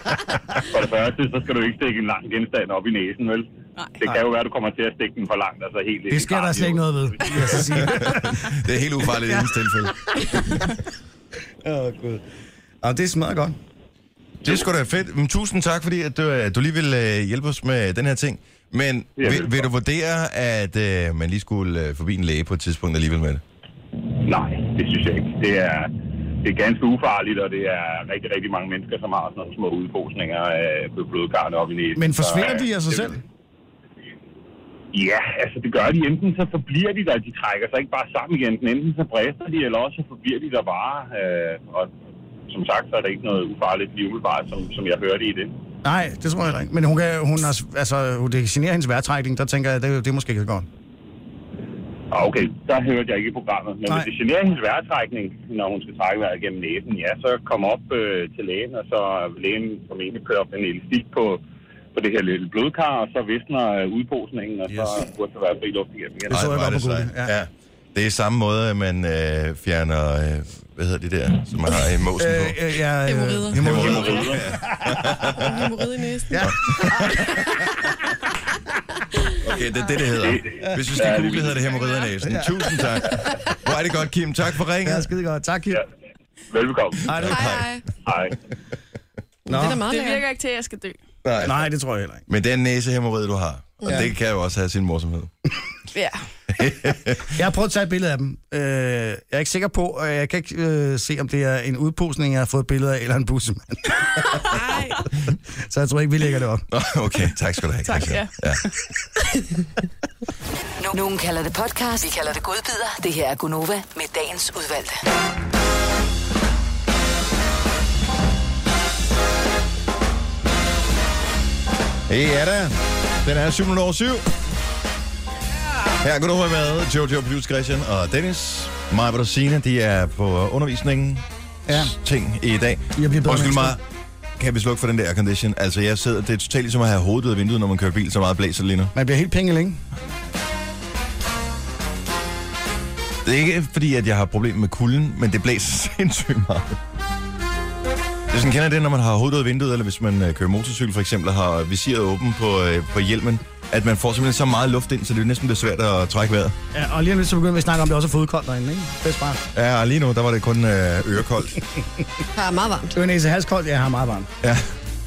for det første, så skal du ikke stikke en lang genstand op i næsen, vel? Nej. Det kan jo være, at du kommer til at stikke den for langt, altså helt ind Det i sker der kraniet. slet ikke noget ved, vil jeg så sige. det er helt ufarligt i hendes tilfælde. Åh, oh, gud. Og det smager godt. Det er sgu da fedt. Men, tusind tak, fordi at du, øh, du lige vil øh, hjælpe os med den her ting. Men Ja, vil, vil du vurdere, at øh, man lige skulle øh, forbi en læge på et tidspunkt alligevel med det? Nej, det synes jeg ikke. Det er, det er ganske ufarligt, og det er rigtig, rigtig mange mennesker, som har sådan nogle små udposninger øh, på blodkarrene op i næsen. Men forsvinder Så, øh, de af sig det- selv? Ja, altså det gør de. Enten så forbliver de der, de trækker sig ikke bare sammen igen. Men Enten så brister de, eller også så forbliver de der bare. Øh, og som sagt, så er der ikke noget ufarligt lige umiddelbart, som, som jeg hørte i det. Nej, det tror jeg heller ikke. Men hun kan, hun har, altså, hun- det kan genere hendes vejrtrækning, der tænker jeg, det, det er måske ikke så godt. Ah, Okay, der hørte jeg ikke i programmet. Men Nej. hvis det generer hendes vejrtrækning, når hun skal trække vejret gennem næsen, ja, så kom op øh, til lægen, og så vil lægen formentlig kører op en elastik på, på det her lille blodkar, og så visner øh, udposningen, og yes. så Yes. burde der være fri luft igennem igen. Det så jeg hvor er godt på sejt. Google, ja. ja. Det er samme måde, at man øh, fjerner, øh, hvad hedder det der, som man har i måsen på. Øh, øh, ja, øh, Hæmorider. hæmorider. Hæmorider. En hemorrid i næsen. Ja. Okay, det er det, det hedder. Hvis vi skal google, hedder det hemorrider i næsen. Tusind tak. Hvor er det godt, Kim. Tak for Ja, ringet. skide godt. Tak, Kim. Ja. Velbekomme. Ej, det, Hej, hej. Hej. Nå. Det er da meget Det lækkert. virker ikke til, at jeg skal dø. Nej, det tror jeg heller ikke. Men det er en næsehemorrid, du har. Og Ja. det kan jo også have sin morsomhed. Ja. Jeg har prøvet at tage et billede af dem. Øh, jeg er ikke sikker på, og jeg kan ikke øh, se, om det er en udposning, jeg har fået billeder af, eller en bussemand. Nej. Så jeg tror ikke, vi lægger det op. Nå, Okay, tak skal du have. Tak, Christian. ja. No- Nogen kalder det podcast, vi kalder det godbider. Det her er Gunova med dagens udvalgte. Ja da. Den er 7 over 7. Her kan du være med Jojo Plus Christian og Dennis. Maja og Signe, de er på undervisningen. Ja. Ting i dag. Jeg bliver bedre Undskyld mennesker. mig. Kan vi slukke for den der aircondition? Altså, jeg sidder, det er totalt ligesom at have hovedet ud af vinduet, når man kører bil, så meget blæser det lige nu. Man bliver helt penge længe. Det er ikke fordi, at jeg har problemer med kulden, men det blæser sindssygt meget. Det er sådan, kender I det, når man har hovedet ud af vinduet, eller hvis man øh, kører motorcykel for eksempel, og har visiret åben på, øh, på hjelmen, at man får simpelthen så meget luft ind, så det næsten bliver svært at trække vejret. Ja, og lige om lidt, så begynder vi at snakke om, at det også er fodkoldt derinde, ikke? Det er smart. Ja, og lige nu, der var det kun øh, ørekoldt. Det er meget varmt. Ørenæse halskoldt, ja, jeg har meget varmt. Ja.